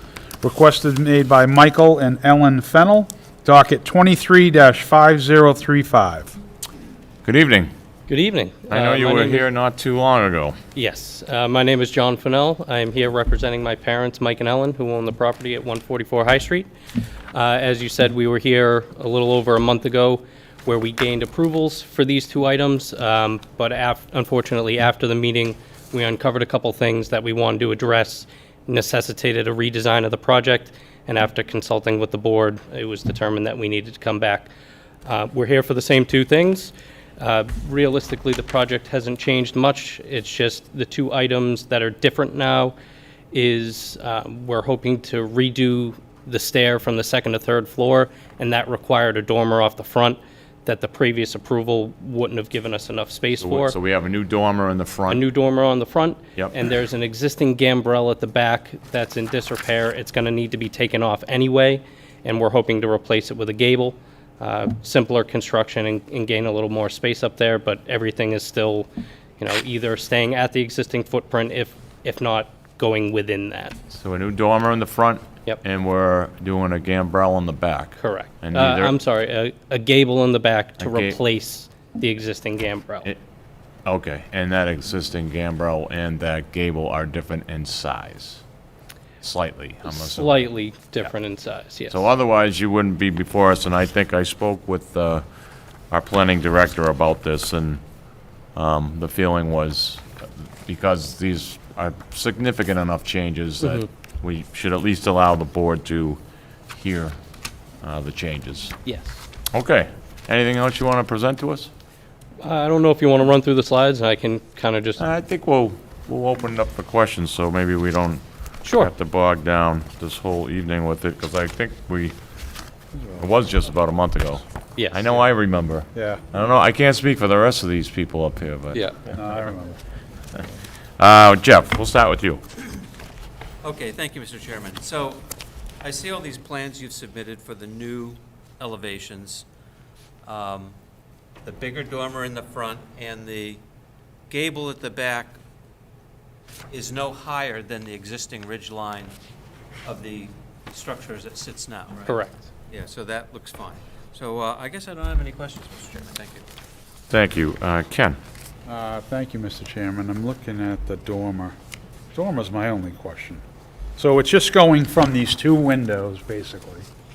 Requested made by Michael and Ellen Fennel, docket 23-5035. Good evening. Good evening. I know Uh, you my were name is- here not too long ago. Yes. Uh, My name is John Fennell. I am here representing my parents, Mike and Ellen, who own the property at 144 High Street. Uh, As you said, we were here a little over a month ago where we gained approvals for these two items, um, but af- unfortunately, after the meeting, we uncovered a couple things that we wanted to address necessitated a redesign of the project, and after consulting with the board, it was determined that we needed to come back. Uh, We're here for the same two things. Uh, Realistically, the project hasn't changed much. It's just the two items that are different now is uh, we're hoping to redo the stair from the second to third floor, and that required a dormer off the front that the previous approval wouldn't have given us enough space for So we have a new dormer in the a front. new dormer on the front. Yep. And there's an existing gambrel at the back that's in disrepair. It's going to need to be taken off anyway, and we're hoping to replace it with a gable. Uh, Simpler construction and- and gain a little more space up there, but everything is still, you know, either staying at the existing footprint, if, if not going within that. So a new dormer in the front. Yep. And we're doing a gambrel in the back. Correct. And Uh, either- I'm sorry, a- a gable in the back to A ga- replace the existing gambrel. It- Okay, and that existing gambrel and that gable are different in size? Slightly, I'm assuming. Slightly different in size, yes. So otherwise, you wouldn't be before us, and I think I spoke with uh, our planning director about this, and um, the feeling was, uh, because these are significant enough changes, that we should at least allow the board to hear uh, the changes. Yes. Okay, anything else you want to present to us? I don't know if you want to run through the slides, and I can kind of just Uh, I think we'll, we'll open it up for questions, so maybe we don't Sure. have to bog down this whole evening with it, because I think we, it was just about a month ago. Yes. I know I remember. Yeah, I don't know, I can't speak for the rest of these people up here, but. Yeah. no, I remember. Uh, Jeff, we'll start with you. Okay, thank you, Mr. Chairman. So I see all these plans you've submitted for the new elevations. Um, The bigger dormer in the front and the gable at the back is no higher than the existing ridge line of the structure as it sits now, right? Correct. Yeah, so that looks fine. So uh, I guess I don't have any questions, Mr. Chairman. Thank you. Thank you. Uh, Ken? Uh, Thank you, Mr. Chairman. I'm looking at the dormer. Dormer's my only question. So it's just going from these two windows, basically,